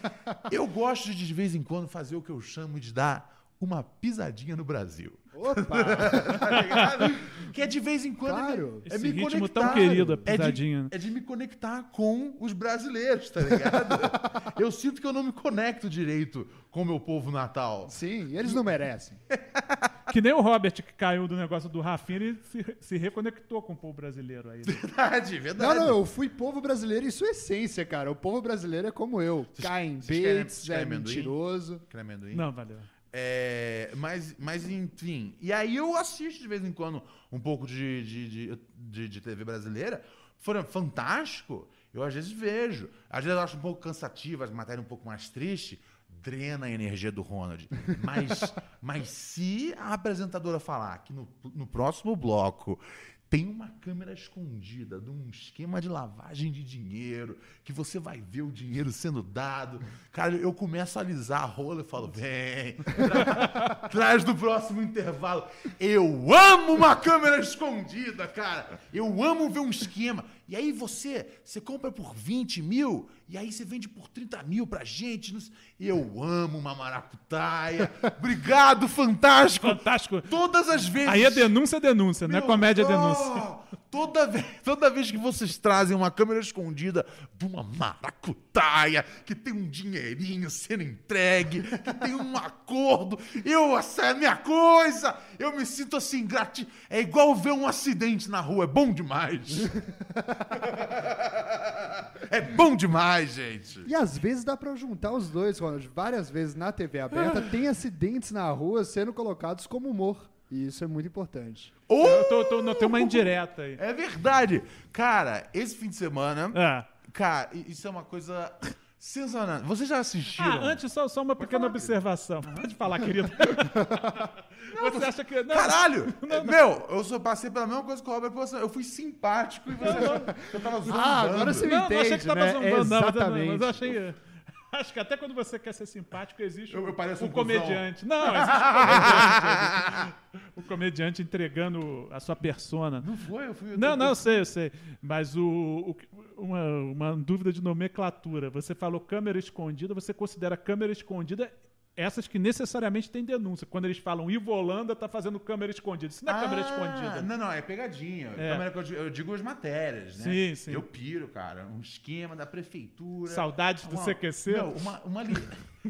eu gosto de, de vez em quando, fazer o que eu chamo de dar uma pisadinha no Brasil. Opa! Tá ligado? que é de vez em quando. Claro. É, Esse me ritmo conectar. tão querido, a É de- pisadinha, né? É de, me conectar com os brasileiros, tá ligado? eu sinto que eu não me conecto direito com o meu povo natal. Sim, eles não merecem. Que nem o Robert que caiu do negócio do Rafinha, ele se, se reconectou com o povo brasileiro aí. né? Verdade, Não, verdade. não, eu fui povo brasileiro em sua essência, cara. O povo brasileiro é como eu. Vocês- Caem vocês querem- baits, vocês querem é amendoim? mentiroso. Quer amendoim? Não, valeu. É, mas, mas, enfim. E aí eu assisto de vez em quando um pouco de, de, de, de- de TV brasileira. Foi fantástico. Eu às vezes vejo. Às vezes eu acho um pouco cansativo, as matérias um pouco mais tristes. Drena a energia do Ronald. Mas, mas se a apresentadora falar que no, no próximo bloco tem uma câmera escondida de um esquema de lavagem de dinheiro, que você vai ver o dinheiro sendo dado. Cara, eu começo a alisar a rola e falo, vem, tra- traz do próximo intervalo. Eu amo uma câmera escondida, cara. Eu amo ver um esquema. E aí você, você compra por 20 mil, e aí você vende por 30 mil pra gente. não sei- Eu amo uma maracutaia. Obrigado, fantástico. Fantástico. Todas as vezes. Aí é denúncia, é denúncia, não é Meu, comédia, é oh, denúncia. Toda vez, toda vez que vocês trazem uma câmera escondida de uma maracutaia que tem um dinheirinho sendo entregue, que tem um acordo, eu, essa é a minha coisa! Eu me sinto assim, grati... é igual ver um acidente na rua, é bom demais! é bom demais, gente! E às vezes dá pra juntar os dois, Ronald. Várias vezes na TV aberta tem acidentes na rua sendo colocados como humor. E isso é muito importante. Ou... Eu tô, tô, não, tem uma indireta aí. É verdade! Cara, esse fim de semana. Ah. Cara, i- isso é uma coisa sensacional. Vocês já assistiram? Ah, antes, só, só uma pequena observação. Pode falar, querido. Você acha que. Não, Caralho! Meu, eu só passei pela mesma coisa que o Robert passou. Eu fui simpático e você. Eu tava zoando. Ah, agora você me não, não achei entende, que tava né? zombando, não, mas eu- Exatamente. Não, mas eu achei. Acho que até quando você quer ser simpático, existe Eu- eu pareço um um cuzão. comediante. Não, existe um comediante. o comediante entregando a sua persona. Não foi? Eu fui. eu- Não, não, eu- eu sei, eu sei. Mas o, o que- uma, uma dúvida de nomenclatura. Você falou câmera escondida, você considera câmera escondida essas que necessariamente têm denúncia. Quando eles falam Ivo Holanda tá fazendo câmera escondida. Isso não é câmera escondida. Ah, Não, não, é pegadinha. É. Câmera que eu, digo, eu digo as matérias, né? Sim, sim. Eu piro, cara. Um esquema da prefeitura. Saudades do Uma- CQC? Não, uma, uma li-